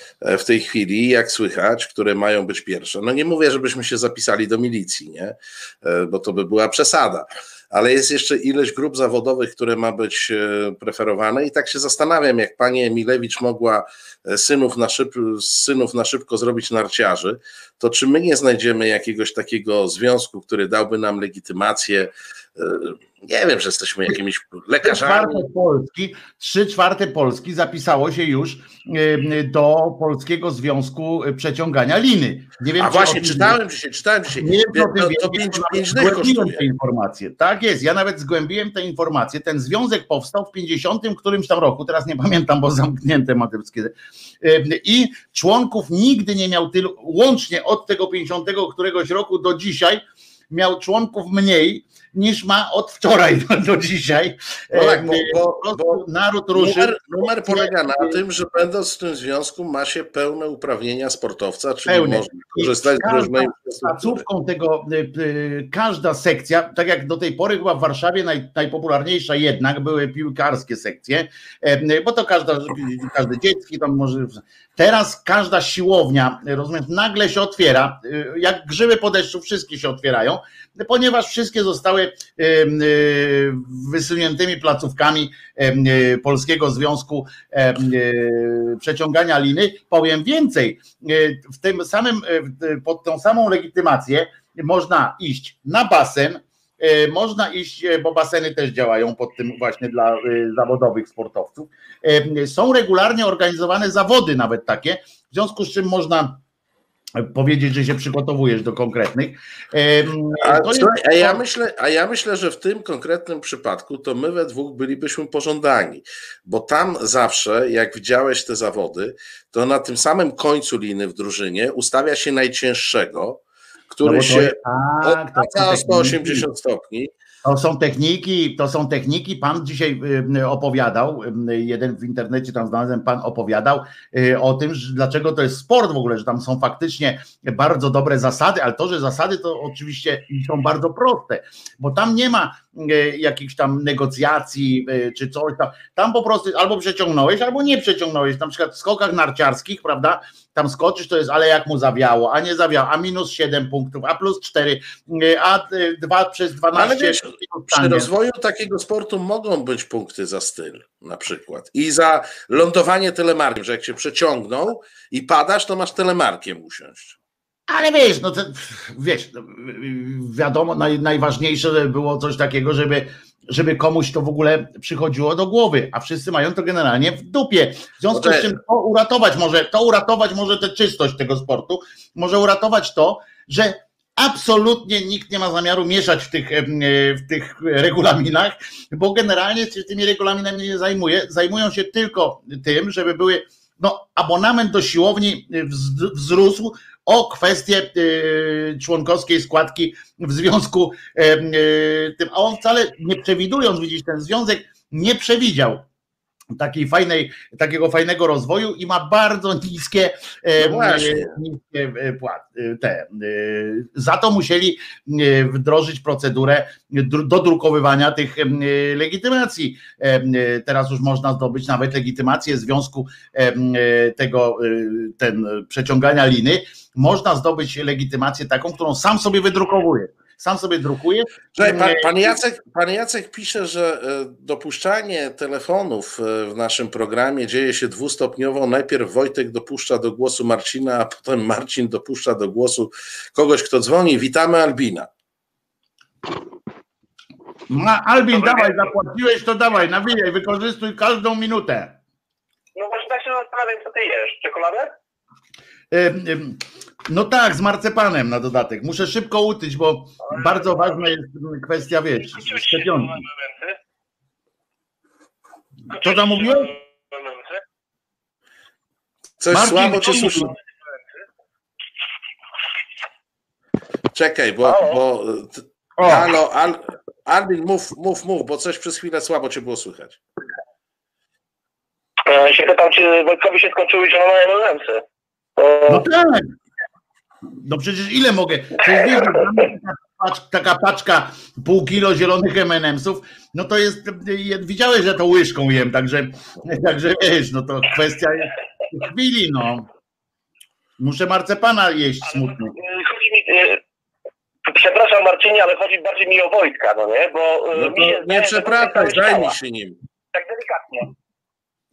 w tej chwili, jak słychać, które mają być pierwsze. No nie mówię, żebyśmy się zapisali do milicji, nie? E, Bo to by była przesada. Ale jest jeszcze ileś grup zawodowych, które ma być e, preferowane, i tak się zastanawiam, jak pani Emilewicz mogła e, synów na, szyb, synów na szybko zrobić narciarzy, to czy my nie znajdziemy jakiegoś takiego związku, który dałby nam legitymację? E, Nie wiem, że jesteśmy jakimiś Trzy lekarzami. czwarte Polski, trzy czwarte Polski zapisało się już em, do Polskiego Związku Przeciągania Liny. Nie wiem, A czy właśnie, czytałem dzisiaj, czytałem dzisiaj. Nie wiem, To, to pięć, pięć dych kosztuje. te informacje. Tak jest, ja nawet zgłębiłem te informacje. Ten związek powstał w 50 którymś tam roku, teraz nie pamiętam, bo zamknięte materskie. I członków nigdy nie miał tylu, łącznie od tego 50 któregoś roku do dzisiaj, miał członków mniej niż ma od wczoraj do, do dzisiaj. No tak, bo- Em, bo- prostu bo naród ruszył. Numer, numer polega na tym, że będąc w tym związku ma się pełne uprawnienia sportowca, czyli Pełne. można korzystać z różnej placówką tego, y, każda sekcja, tak jak do tej pory była w Warszawie naj, najpopularniejsza jednak, były piłkarskie sekcje, e, bo to każda, każdy dziecki tam może. Teraz każda siłownia, rozumiesz, nagle się otwiera, jak grzyby po deszczu, wszystkie się otwierają, ponieważ wszystkie zostały y, wysuniętymi placówkami y, Polskiego Związku y, Przeciągania Liny. Powiem więcej, w tym samym, pod tą samą legitymację można iść na basen, można iść, bo baseny też działają pod tym właśnie dla zawodowych sportowców. Są regularnie organizowane zawody nawet takie, w związku z czym można powiedzieć, że się przygotowujesz do konkretnych. A, jest- a, ja myślę, a ja myślę, że w tym konkretnym przypadku to my we dwóch bylibyśmy pożądani, bo tam zawsze, jak widziałeś te zawody, to na tym samym końcu liny w drużynie ustawia się najcięższego, który No się tak, odwraca o techniki. 180 stopni. To są techniki, to są techniki. Pan dzisiaj opowiadał, jeden w internecie tam znalazłem, pan opowiadał y, o tym, że dlaczego to jest sport w ogóle, że tam są faktycznie bardzo dobre zasady, ale to, że zasady to oczywiście są bardzo proste, bo tam nie ma y, jakichś tam negocjacji y, czy coś tam. Tam po prostu albo przeciągnąłeś, albo nie przeciągnąłeś. Na przykład w skokach narciarskich, prawda? Tam skoczysz, to jest, ale jak mu zawiało, a nie zawiało, a minus 7 punktów, a plus 4, y, a 2 przez 12. Ale wiesz, przy rozwoju takiego sportu mogą być punkty za styl na przykład i za lądowanie telemarkiem, że jak się przeciągną i padasz, to masz telemarkiem usiąść. Ale wiesz, no to, wiesz, wiadomo, naj, najważniejsze było coś takiego, żeby, żeby komuś to w ogóle przychodziło do głowy, a wszyscy mają to generalnie w dupie. W związku No z czym to uratować może, to uratować może tę czystość tego sportu, może uratować to, że absolutnie nikt nie ma zamiaru mieszać w tych, e, w tych regulaminach, bo generalnie się tymi regulaminami nie zajmuje, zajmują się tylko tym, żeby były, no abonament do siłowni wz- wzrósł o kwestię y, członkowskiej składki w związku em, y, tym, a on wcale nie przewidując, widzisz, ten związek nie przewidział takiej fajnej, takiego fajnego rozwoju i ma bardzo niskie, em, No e, niskie e, e, te. e, Za to musieli e, wdrożyć procedurę dru- dodrukowywania tych e, legitymacji. E, Teraz już można zdobyć nawet legitymację związku e, tego, e, ten przeciągania liny. Można zdobyć legitymację taką, którą sam sobie wydrukowuje. Sam sobie drukuje. Pan, pan, Jacek, pan Jacek pisze, że e, dopuszczanie telefonów e, w naszym programie dzieje się dwustopniowo. Najpierw Wojtek dopuszcza do głosu Marcina, a potem Marcin dopuszcza do głosu kogoś, kto dzwoni. Witamy Albina. No, Albin, dawaj, zapłaciłeś, to dawaj, nawijaj, wykorzystuj każdą minutę. No właśnie tak się zastanawiam, co ty jesz? Czekoladę? No tak, z marcepanem na dodatek. Muszę szybko utyć, bo bardzo ważna jest kwestia, wiesz, szczepionki. Co tam mówiłeś? Momenty? Coś Marcin, słabo cię słyszę. Czekaj, bo. bo halo, Al, Albin, mów, mów, mów, bo coś przez chwilę słabo cię było słychać. E, się pytam, czy Wojtkowi się skończyły zielone no E, tak. No przecież ile mogę? Przecież wiesz, taka, pacz, taka paczka pół kilo zielonych M&M'sów, no to jest, widziałeś, że to łyżką jem, także, także wiesz, no to kwestia jest chwili, no. Muszę marcepana jeść smutny. e, chodzi mi, e, przepraszam Marcinie, ale chodzi bardziej mi o Wojtka, no nie? Bo e, No mi to się nie Wojtek cały zajmij się nim. Tak delikatnie.